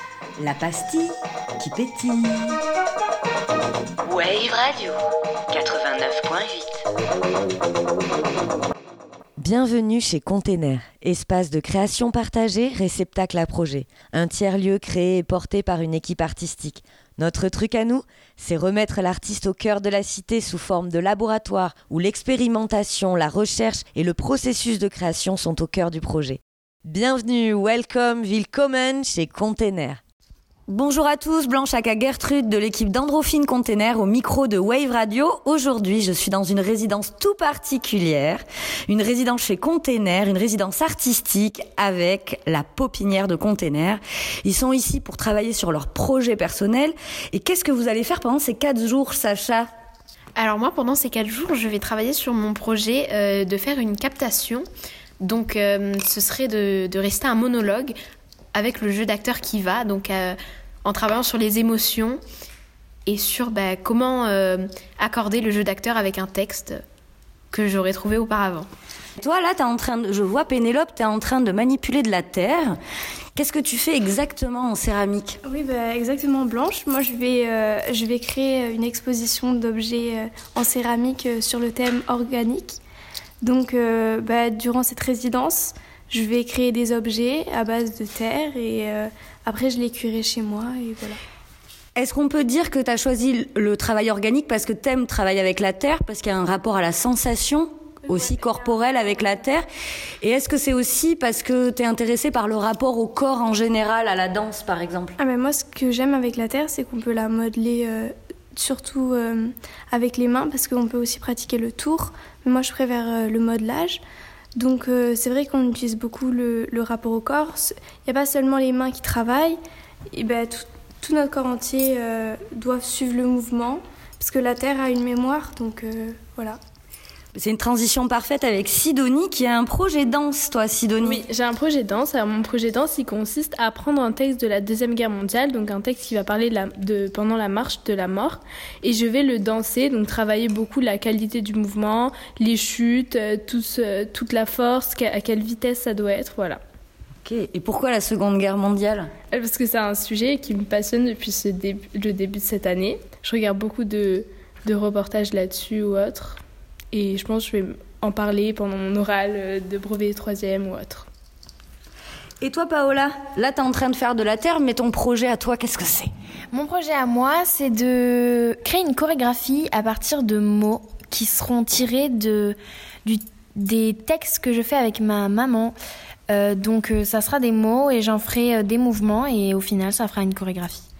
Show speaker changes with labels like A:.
A: pastille qui pétille.
B: Wave Radio 89.8.
A: Bienvenue chez Container, espace de création partagée, réceptacle à projet. Un tiers-lieu créé et porté par une équipe artistique. Notre truc à nous, c'est remettre l'artiste au cœur de la cité sous forme de laboratoire où l'expérimentation, la recherche et le processus de création sont au cœur du projet. Bienvenue, welcome, willkommen chez Container. Bonjour à tous, Blanche Aka Gertrude de l'équipe d'Androphine Container au micro de Wave Radio. Aujourd'hui, je suis dans une résidence tout particulière, une résidence chez Container, une résidence artistique avec la Popinière de Container. Ils sont ici pour travailler sur leur projet personnel. Et qu'est-ce que vous allez faire pendant ces quatre jours, Sacha?
C: Alors moi, pendant ces quatre jours, je vais travailler sur mon projet euh, de faire une captation. Donc, euh, ce serait de, rester un monologue avec le jeu d'acteur qui va. Donc, euh, en travaillant sur les émotions et sur bah, comment euh, accorder le jeu d'acteur avec un texte que j'aurais trouvé auparavant.
A: Toi, là, es en train de, je vois Pénélope, tu es en train de manipuler de la terre. Qu'est-ce que tu fais exactement en céramique?
D: Oui, bah, exactement Blanche. Moi, je vais, euh, je vais créer une exposition d'objets euh, en céramique euh, sur le thème organique. Donc, euh, bah, durant cette résidence, je vais créer des objets à base de terre et euh, après, je les cuirai chez moi et voilà.
A: Est-ce qu'on peut dire que tu as choisi le travail organique parce que tu aimes travailler avec la terre, parce qu'il y a un rapport à la sensation aussi corporelle avec la terre? Et est-ce que c'est aussi parce que tu es intéressé par le rapport au corps en général, à la danse par exemple?
D: Ah mais Moi, ce que j'aime avec la terre, c'est qu'on peut la modeler euh, surtout euh, avec les mains parce qu'on peut aussi pratiquer le tour. Mais moi, je préfère euh, le modelage. Donc euh, c'est vrai qu'on utilise beaucoup le, rapport au corps. Il n'y a pas seulement les mains qui travaillent, et ben, tout, tout notre corps entier euh, doit suivre le mouvement, parce que la Terre a une mémoire, donc euh, voilà.
A: C'est une transition parfaite avec Sidonie qui a un projet danse, toi Sidonie.
E: Oui, j'ai un projet danse. Alors mon projet danse, il consiste à prendre un texte de la Deuxième Guerre mondiale, donc un texte qui va parler de, la, de pendant la marche de la mort, et je vais le danser, donc travailler beaucoup la qualité du mouvement, les chutes, euh, tout ce, toute la force, à quelle vitesse ça doit être, voilà.
A: Ok, et pourquoi la Seconde Guerre mondiale?
E: Parce que c'est un sujet qui me passionne depuis ce le début de cette année. Je regarde beaucoup de, de reportages là-dessus ou autres. Et je pense que je vais en parler pendant mon oral de brevet troisième ou autre.
A: Et toi, Paola Là, tu es en train de faire de la terre, mais ton projet à toi, qu'est-ce que c'est?
F: Mon projet à moi, c'est de créer une chorégraphie à partir de mots qui seront tirés de, du, des textes que je fais avec ma maman. Euh, donc, euh, ça sera des mots et j'en ferai euh, des mouvements et au final, ça fera une chorégraphie.